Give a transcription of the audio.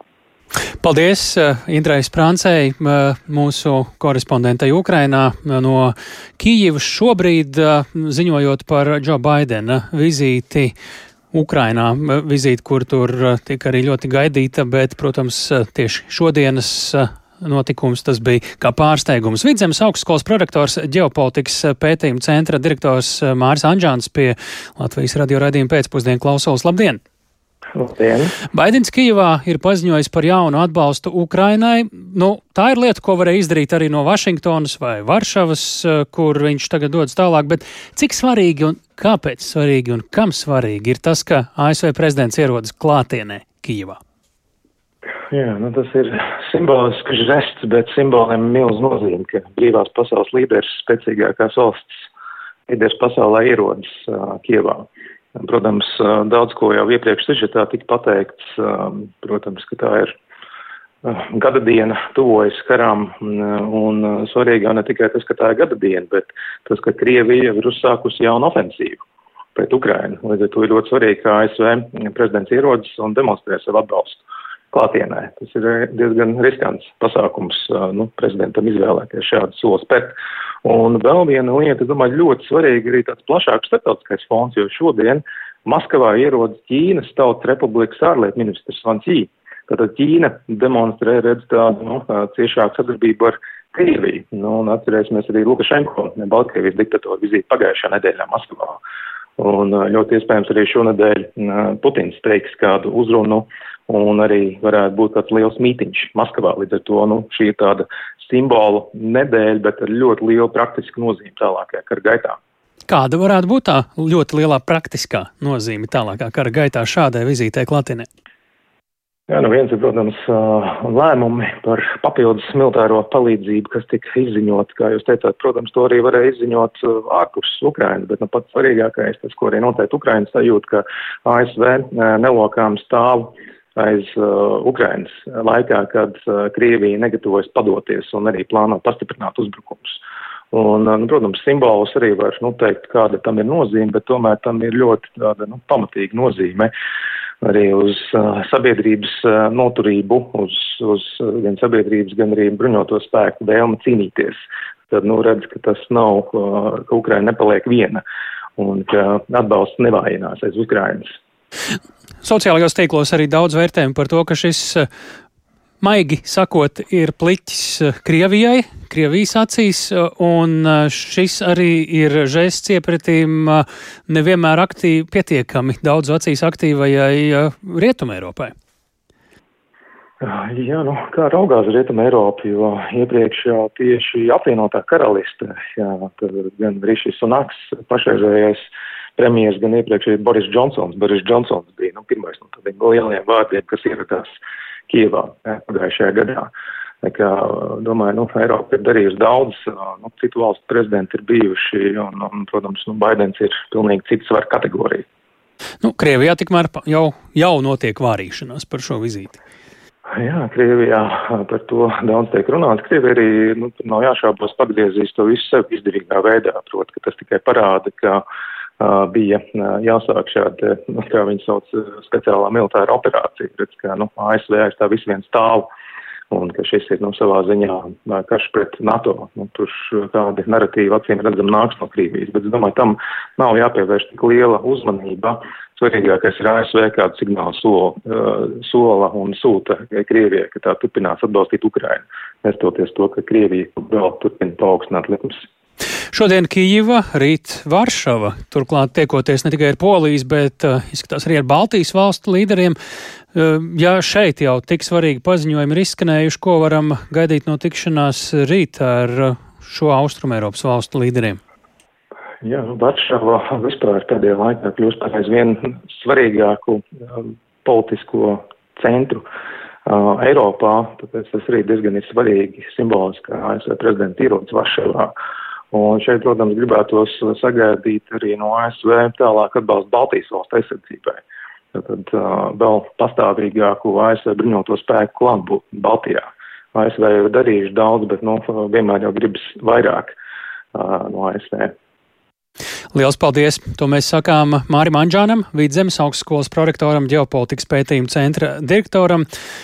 Paldies uh, Indrai Sprāncei, uh, mūsu korespondentei Ukrainā uh, no Kijivas šobrīd ziņojot par Džo Baidena vizīti. Ukrainā vizīte, kur tur tika arī ļoti gaidīta, bet, protams, tieši šodienas notikums tas bija kā pārsteigums. Vidzemes augstskolas prorektors ģeopolitikas pētījuma centra direktors Māris Anģāns pie Latvijas radio raidījuma pēcpusdienu klausulas. Labdien! Labdien. Baidens Kijivā ir paziņojis par jaunu atbalstu Ukrainai. Nu, tā ir lieta, ko varēja izdarīt arī no Vašingtonas vai Varšavas, eh, kur viņš tagad dodas tālāk. Bet cik svarīgi un kāpēc svarīgi un kam svarīgi ir tas, ka ASV prezidents ierodas klātienē Kijivā? Jā, nu tas ir simbolisks žests, bet simboliem milz nozīme, ka brīvās pasaules līderis, spēcīgākās valsts līderis pasaulē ierodas uh, Kievā. Uh, Protams, daudz ko jau iepriekš sižetā tika pateikts. Protams, ka tā ir gada diena tuvojas karām, un svarīgi jau ne tikai tas, ka tā ir gada diena, bet tas, ka Krievija ir uzsākusi jaunu ofensīvu pret Ukrainu. Līdz ar to ir ļoti svarīgi, ka ASV prezidents ierodas un demonstrē savu atbalstu klātienē. Tas ir diezgan riskants pasākums nu, prezidentam izvēlēties šādu soli spērt. Un vēl viena lieta, es domāju, ļoti svarīga arī tāds plašāks starptautiskais fons, jo šodien Maskavā ierodas Ķīnas Tautas Republikas ārlietu ministrs Van Cī. Tātad Ķīna demonstrē redz tādu nu, ciešāku sadarbību ar Krieviju. Nu, un atcerēsimies arī Lukašenko, Baltkrievijas diktatoru vizīti pagājušā nedēļā Maskavā. Un ļoti iespējams arī šonadēļ Putins teiks kādu uzrunu un arī varētu būt tāds liels mītiņš Maskavā. Līdz ar to nu, šī ir tāda simbolu nedēļa, bet ar ļoti lielu praktisku nozīmi tālākajā kara gaitā. Kāda varētu būt tā ļoti lielā praktiskā nozīme tālākā kara gaitā šādai vizītei Klatinē? Jā, nu viens ir, protams, lēmumi par papildus militāro palīdzību, kas tika izziņot, kā jūs teicāt, protams, to arī varēja izziņot ārpus Ukrainas, bet nu, pats svarīgākais, tas, ko arī noteikti Ukrainas sajūt, ka ASV nelokām stāv aiz uh, Ukrainas laikā, kad uh, Krievija negatavojas padoties un arī plāno pastiprināt uzbrukumus. Un, nu, protams, simbolus arī var nu, teikt, kāda tam ir nozīme, bet tomēr tam ir ļoti tāda nu, pamatīga nozīme arī uz uh, sabiedrības uh, noturību, uz, uz uh, gan sabiedrības, gan arī bruņoto spēku vēlmi cīnīties. Tad, nu, redz, ka tas nav, ka Ukraina nepaliek viena un ka atbalsts nevājinās aiz Ukrainas. Sociālajos tīklos arī daudz vērtējumu par to, ka šis maigi sakot, ir pliķis Krievijai, Krievijas acīs, un šis arī ir žēsts iepratīm nevienmēr aktīvi, pietiekami daudz acīs aktīvajai Rietumē Eiropai. Jā, nu, kā raugās Rietuma Eiropa, jo iepriekš jau tieši apvienotā karaliste, jā, gan Rišis Sunaks, pašreizējais premjeras, gan iepriekšēji Boris Džonsons. Boris Džonsons bija nu, pirmais no tādiem lieliem vārdiem, kas ieradās Kievā pagājušajā gadā. Kā, domāju, nu, Eiropa ir darījusi daudz, nu, citu valstu prezidenti ir bijuši, un, un protams, nu, Baidens ir pilnīgi cits var kategorija. Nu, Krievijā tikmēr jau, jau notiek vārīšanās par šo vizīti. Jā, Krievijā par to daudz tiek runāts. Krievija arī, nu, nav jāšaubos, pagriezīs to visu sev izdevīgā veidā, proti, ka tas tikai parāda, ka uh, bija jāsāk šāda, nu, kā viņi sauc, speciālā militāra operācija, redz, ka, nu, ASV aiz tā visu vien stāv un ka šis ir, nu, savā ziņā karš pret NATO. Nu, tur kādi narratīvi acīm redzam nāks no Krievijas, bet es domāju, tam nav jāpievērš tik liela uzmanība Svarīgākais ir ASV kādu signālu sola, uh, sola un sūta Krievijai, ka tā turpinās atbalstīt Ukrainu, nestoties to, ka Krievija vēl turpina paaugstināt likumus. Šodien Kijava, rīt Varšava, turklāt tiekoties ne tikai ar Polijas, bet uh, izskatās arī ar Baltijas valstu līderiem. Uh, ja šeit jau tik svarīgi paziņojumi ir izskanējuši, ko varam gaidīt no tikšanās rīt ar uh, šo Austrumēropas valstu līderiem? Jā, Varšava vispār pēdējā laikā kļūst par aizvien svarīgāku um, politisko centru uh, Eiropā, tāpēc tas arī diezgan ir svarīgi simboliski, ka ASV prezidents ierodas Varšavā. Un šeit, protams, gribētos sagaidīt arī no ASV tālāk atbalstu Baltijas valstu aizsardzībai. Tad uh, vēl pastāvīgāku ASV bruņoto spēku klātbūtni Baltijā. ASV jau ir darījuši daudz, bet nu, vienmēr jau gribas vairāk uh, no ASV. Liels paldies! To mēs sakām Mārim Anģānam, Vidzemes augstskolas prorektoram, ģeopolitikas pētījuma centra direktoram.